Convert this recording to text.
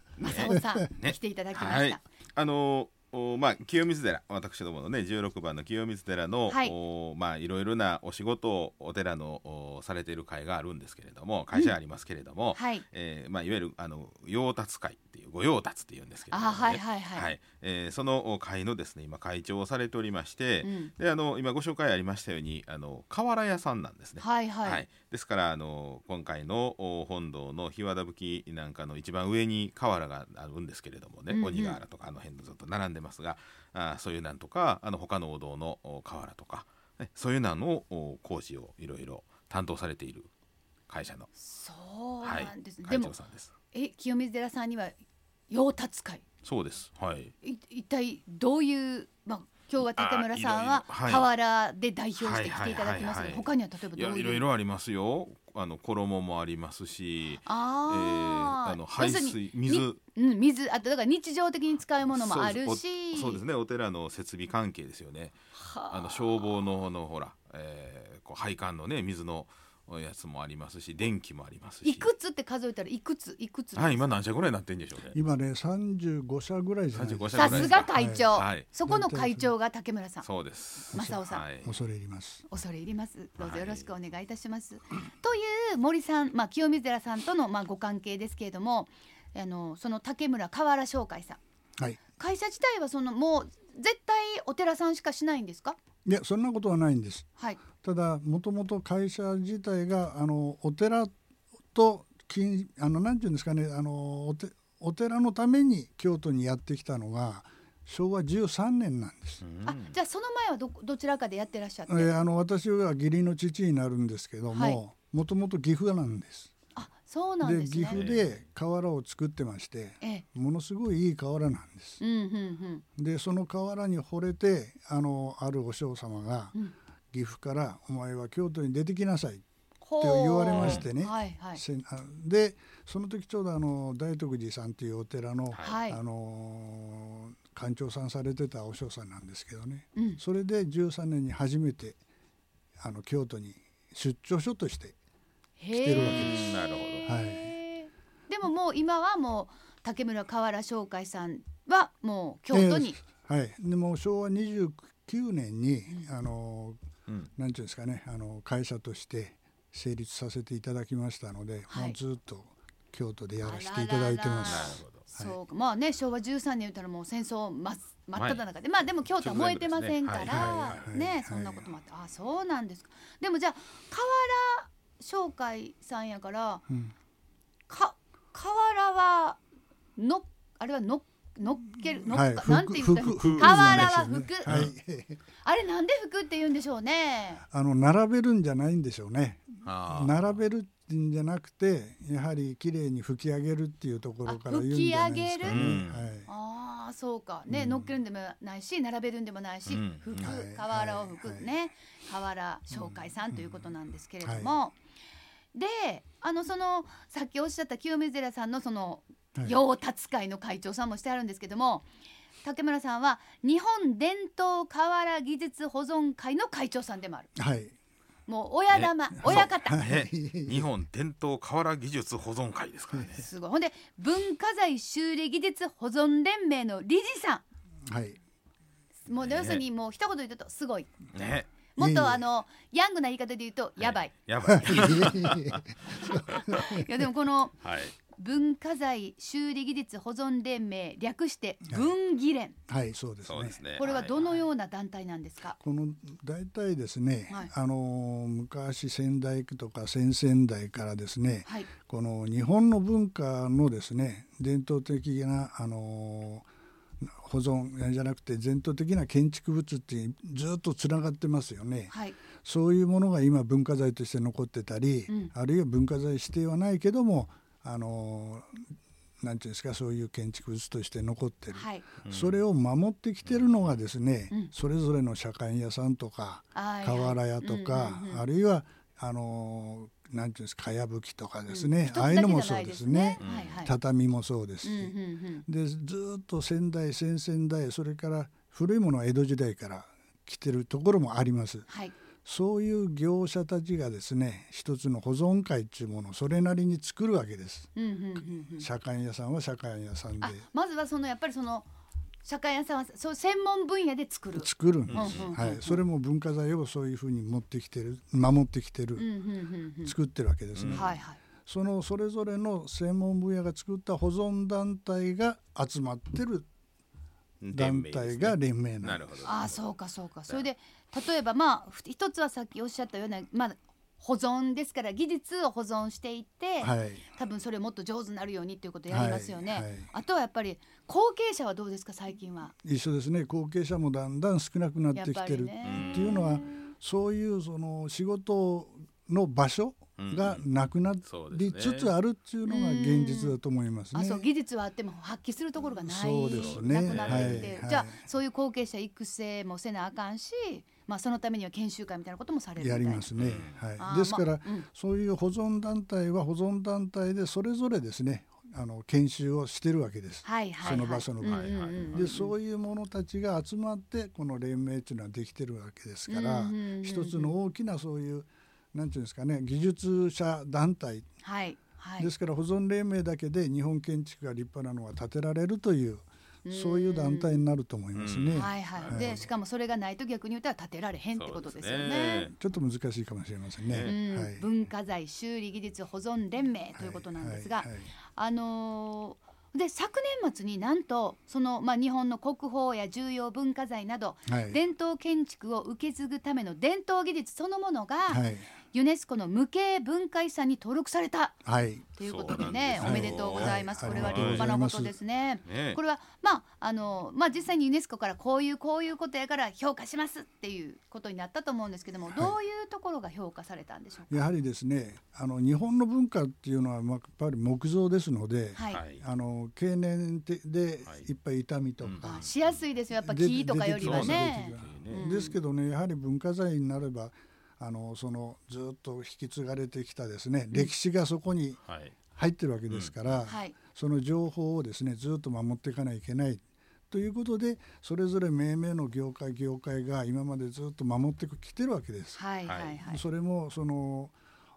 正雄さん、ね 来ていただきました、はい。あのーおまあ清水寺私どものね16番の清水寺の、はいおまあいろいろなお仕事をお寺のおされている会があるんですけれども会社ありますけれども、はいえーまあいわゆるあの養達会っていう御養達っていうんですけれども、あね、はいはいはいえーそのお会のですね今会長をされておりまして、うんであの今ご紹介ありましたようにあの瓦屋さんなんですね。はいはい、はい、ですからあの今回のお本堂の日和田吹なんかの一番上に瓦があるんですけれどもうね、んうん鬼瓦とかあの辺のずっと並んでますがあーそういうなんとかあの他のお堂のお瓦とか、ね、そういうなのをお工事をいろいろ担当されている会社の、そうはいなんです、、で会も長さんです。え清水寺さんには養達会そうです、はいい一体どういうまあ今日は竹村さんはあいろいろはい河原で代表して来ていただきますはいけどはいはいはい他には例えばいどやういういろいろありますよあの衣もありますし、えあーー、あの排要するに水水にうん水あとだから日常的に使うものもあるしそうですおそうですねお寺の設備関係ですよねはあの消防のあのほら、えーこう配管のね水のやつもありますし電気もありますしいくつって数えたらいくついくつ、はい今何社ぐらいになってんでしょうね今ね、三十五社ぐらいじゃない35で社すさすが会長、はいはいそこの会長が竹村さんそうです正雄さんはいか。恐れ入ります。恐れ入りますどうぞよろしくお願いいたします、という森さんまあ清水寺さんとのまあご関係ですけれどもあのその竹村河原商会さんはい。会社自体はそのもう絶対お寺さんしかしないんですかいや、そんなことはないんです。はいただ、もともと会社自体が、あのお寺と。金、あの、なんていうんですかね、あの、おて、お寺のために京都にやってきたのが。昭和十三年なんです。うんあじゃあその前はどどちらかでやってらっしゃって、えーあの私は義理の父になるんですけどはいももともと岐阜なんです。あそうなんでです岐ね阜で瓦を作ってましてええものすごいいい瓦なんです。うんうんでその瓦に惚れてあのあるお嬢様がうんうん岐阜から「お前は京都に出てきなさい」ほうって言われましてねはいはいせんあでその時ちょうどあの大徳寺さんっていうお寺の、はいあのー館長さんされてたお嬢さんなんですけどねうんそれで13年に初めてあの京都に出張所として来てるわけですなるほどはでももう今はもう竹村河原商会さんはもう京都に、えーはい、でもう昭和29年に、あのうんなんていうんですかねあの会社として成立させていただきましたので、はいもうずっと京都でやらせていただいてまなるす。ほどそうかまあね昭和13年言ったらもう戦争真っ真っ只中で、まあでも京都は燃えてませんか直前らのですねはいはいはいね、はいそんなこともあってあそうなんですかでもじゃあ河原商会さんやからうんか河原はのあれはののっけるのっか、はい、なんて言ったら服河服原はなん服ですよねはい、 あれなんで服って言うんでしょうねあの並べるんじゃないんでしょうね。あー並べるんじゃなくて、やはり綺麗に吹き上げるっていうところから言うんじゃないですかあ吹きね上。はいああそうかね、うん乗っけるんでもないし並べるんでもないし、うん服うんはい河原を服、はいね河原商会さんということなんですけれども、うんであのそのさっきおっしゃった清水寺さんのそのはい養達会の会長さんもしてあるんですけども竹村さんは日本伝統河原技術保存会の会長さんでもあるはい。もう親玉、親方、ね日本伝統瓦技術保存会で すからねすごいほんで文化財修理技術保存連盟の理事さはい。んもうね要するにもう一言で言うとすごいねもっいえいえとあのヤングな言い方で言うとやばい、や ばいい、やでもこのはい文化財修理技術保存連盟略して文技連、はい、そうですそうねで。すねこれはどのうような団体なんですか、この大体ですね、はいあの昔仙台とか先々代からですね、はいこの日本の文化のですね伝統的なあの保存じゃなくて伝統的な建築物ってずっとつながってますよね、はいそういうものが今文化財として残ってたり、うんあるいは文化財指定はないけどもあのなんていうんですかそういう建築物として残ってる、はい。それを守ってきてるのがですね、うんそれぞれの左官屋さんとかあー瓦屋とか、うんうんうんあるいはあのーなんていうんですかかやぶきとかですね、うんああいうのもそうですね。一つだけじゃないですねはいはい。畳もそうですし、うんうんでずーっと先代先々代それから古いものは江戸時代から来てるところもありますはい。そういう業者たちがですね一つの保存会っていうものをそれなりに作るわけです、うんうんうんうん。社会屋さんは社会屋さんであ、まずはそのやっぱりその社会屋さんはそう専門分野で作る。作るんです、うんうんうんはい、それも文化財をそういうふうに持ってきてる守ってきてる、うんうんうんうん。作ってるわけですね、はいはい。そのそれぞれの専門分野が作った保存団体が集まってる団体が連盟ななんでるほど。ああそうかそうか。それで例えばまあふ一つはさっきおっしゃったようなまあ保存ですから技術を保存していって、す、はい、多分それをもっと上手になるようにっていうことをやりますよね。はいはいあとはやっぱり後継者はどうですか最近は。一緒ですね後継者もだんだん少なくなやっってぱきてりるね。っていうのはそういうその仕事の場所がなくなそうでりすつねつあるっていうのが現実だと思いますあねそう。技術はあっても発揮するところがないそうですねなくなってきて、はいはいじゃあそういう後継者育成もせなあかんし、まあ、そのためには研修会みたいなこともされるみたやいなりますね、あはーい、ですから、まあうんそういう保存団体は保存団体でそれぞれですねあの研修をしてるわけです。はいはいはい、その場所の場合うんうんうんでそういう者たちが集まってこの連盟っていうのはできてるわけですから、うんうんうんうん一つの大きなそういうなんていうんですかね技術者団体はいはい、ですから保存連盟だけで日本建築が立派なのは建てられるというそういう団体になると思いますね。はいはいでしかもそれがないと逆に言ったら建てられへんってことですよね。ちょっと難しいかもしれませんね。うんはい、文化財修理技術保存連盟ということなんですが、はいはいはいあのーで昨年末になんとその、まあ、日本の国宝や重要文化財など、はい伝統建築を受け継ぐための伝統技術そのものが、はいユネスコの無形文化遺産に登録されたはいということでそうなんでねすよおめでとうございます、はいこれは立派なことですね。ねこれはまああのまあ実際にユネスコからこういうこういうことやから評価しますっていうことになったと思うんですけども、どういうところが評価されたんでしょうやはりですねあの日本の文化っていうのはまあやっぱり木造ですので、か。はい。はい。あの経年でではいいっぱい痛みとか、あしやすいですよやっぱ木とかよりはね出てき。ますねうんですけどねやはり文化財になればあのそのずっと引き継がれてきたですね歴史がそこにはい。入ってるわけですから、はい。その情報をですねずっと守っていかないといけないということでそれぞれ命名の業界業界が今までずっと守ってきてるわけです。はいはいはい。それもその